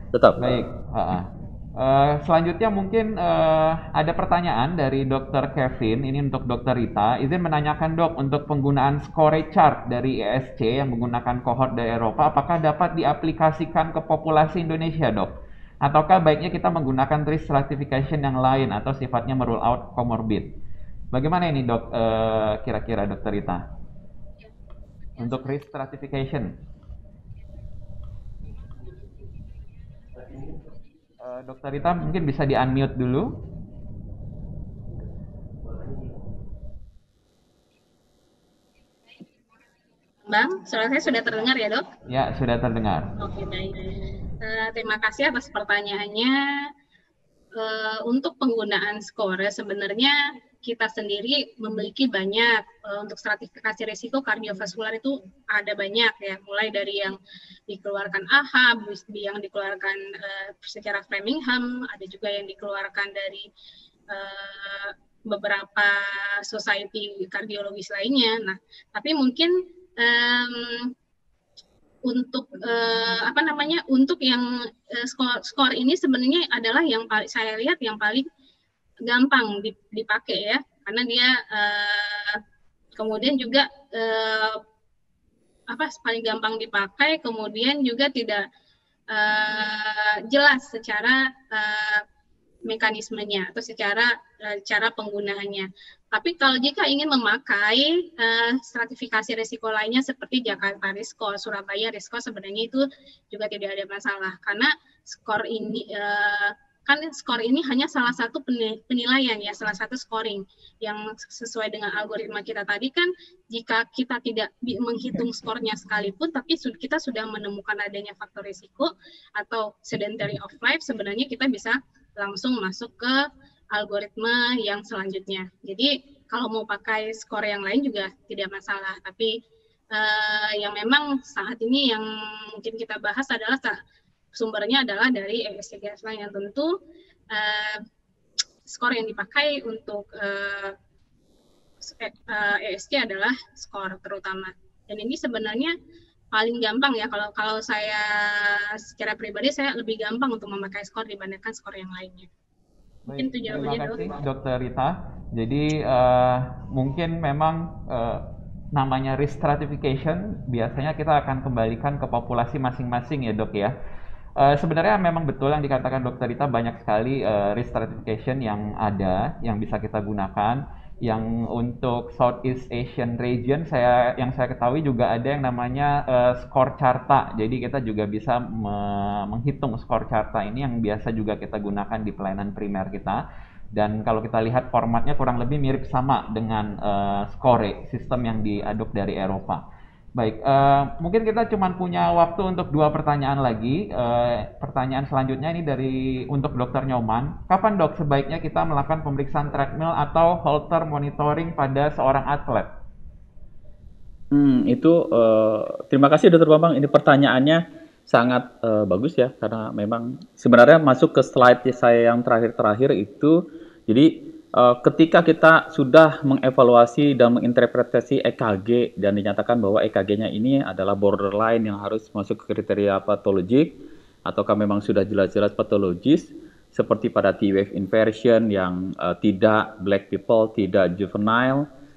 Tetap. Baik. Uh -uh. Uh, selanjutnya mungkin uh, ada pertanyaan dari Dr. Kevin, ini untuk Dr. Rita. Izin menanyakan dok, untuk penggunaan score chart dari ESC yang menggunakan kohort dari Eropa, apakah dapat diaplikasikan ke populasi Indonesia dok? Ataukah baiknya kita menggunakan risk stratification yang lain atau sifatnya merule out comorbid? Bagaimana ini dok, uh, kira-kira Dr. Rita? Untuk risk stratification. Uh, Dokter Rita mungkin bisa di unmute dulu. Bang, suara saya sudah terdengar ya dok? Ya, sudah terdengar. Oke, baik. Uh, terima kasih atas pertanyaannya. Uh, untuk penggunaan skor sebenarnya kita sendiri memiliki banyak uh, untuk stratifikasi risiko kardiovaskular itu ada banyak ya mulai dari yang dikeluarkan AHA, yang dikeluarkan uh, secara Framingham, ada juga yang dikeluarkan dari uh, beberapa society kardiologis lainnya. Nah, tapi mungkin um, untuk uh, apa namanya untuk yang uh, skor skor ini sebenarnya adalah yang paling saya lihat yang paling gampang dipakai ya karena dia uh, kemudian juga uh, apa paling gampang dipakai kemudian juga tidak uh, jelas secara uh, mekanismenya atau secara uh, cara penggunaannya. Tapi kalau jika ingin memakai uh, stratifikasi risiko lainnya seperti Jakarta Risko, Surabaya Risko sebenarnya itu juga tidak ada masalah. Karena skor ini uh, kan skor ini hanya salah satu penilaian ya, salah satu scoring. Yang sesuai dengan algoritma kita tadi kan jika kita tidak menghitung skornya sekalipun tapi kita sudah menemukan adanya faktor risiko atau sedentary of life sebenarnya kita bisa langsung masuk ke algoritma yang selanjutnya. Jadi kalau mau pakai skor yang lain juga tidak masalah, tapi uh, yang memang saat ini yang mungkin kita bahas adalah sumbernya adalah dari ESG guideline yang tentu uh, skor yang dipakai untuk uh, ESG adalah skor terutama. Dan ini sebenarnya paling gampang ya kalau kalau saya secara pribadi saya lebih gampang untuk memakai skor dibandingkan skor yang lainnya. Mungkin itu jawabannya Terima kasih, Dokter Rita. Jadi uh, mungkin memang uh, namanya risk stratification biasanya kita akan kembalikan ke populasi masing-masing ya dok ya. Uh, sebenarnya memang betul yang dikatakan dokter Rita banyak sekali uh, risk stratification yang ada yang bisa kita gunakan yang untuk Southeast Asian region saya yang saya ketahui juga ada yang namanya uh, skor carta. Jadi kita juga bisa me menghitung skor carta ini yang biasa juga kita gunakan di pelayanan primer kita. Dan kalau kita lihat formatnya kurang lebih mirip sama dengan uh, skore sistem yang diadop dari Eropa. Baik, uh, mungkin kita cuma punya waktu untuk dua pertanyaan lagi. Uh, pertanyaan selanjutnya ini dari untuk Dokter Nyoman. Kapan dok sebaiknya kita melakukan pemeriksaan treadmill atau halter monitoring pada seorang atlet? Hmm, itu uh, terima kasih Dokter Bambang. Ini pertanyaannya sangat uh, bagus ya karena memang sebenarnya masuk ke slide saya yang terakhir-terakhir itu. Jadi uh, ketika kita sudah mengevaluasi dan menginterpretasi EKG dan dinyatakan bahwa EKG-nya ini adalah borderline yang harus masuk ke kriteria patologik ataukah memang sudah jelas-jelas patologis seperti pada T-wave inversion yang uh, tidak black people, tidak juvenile,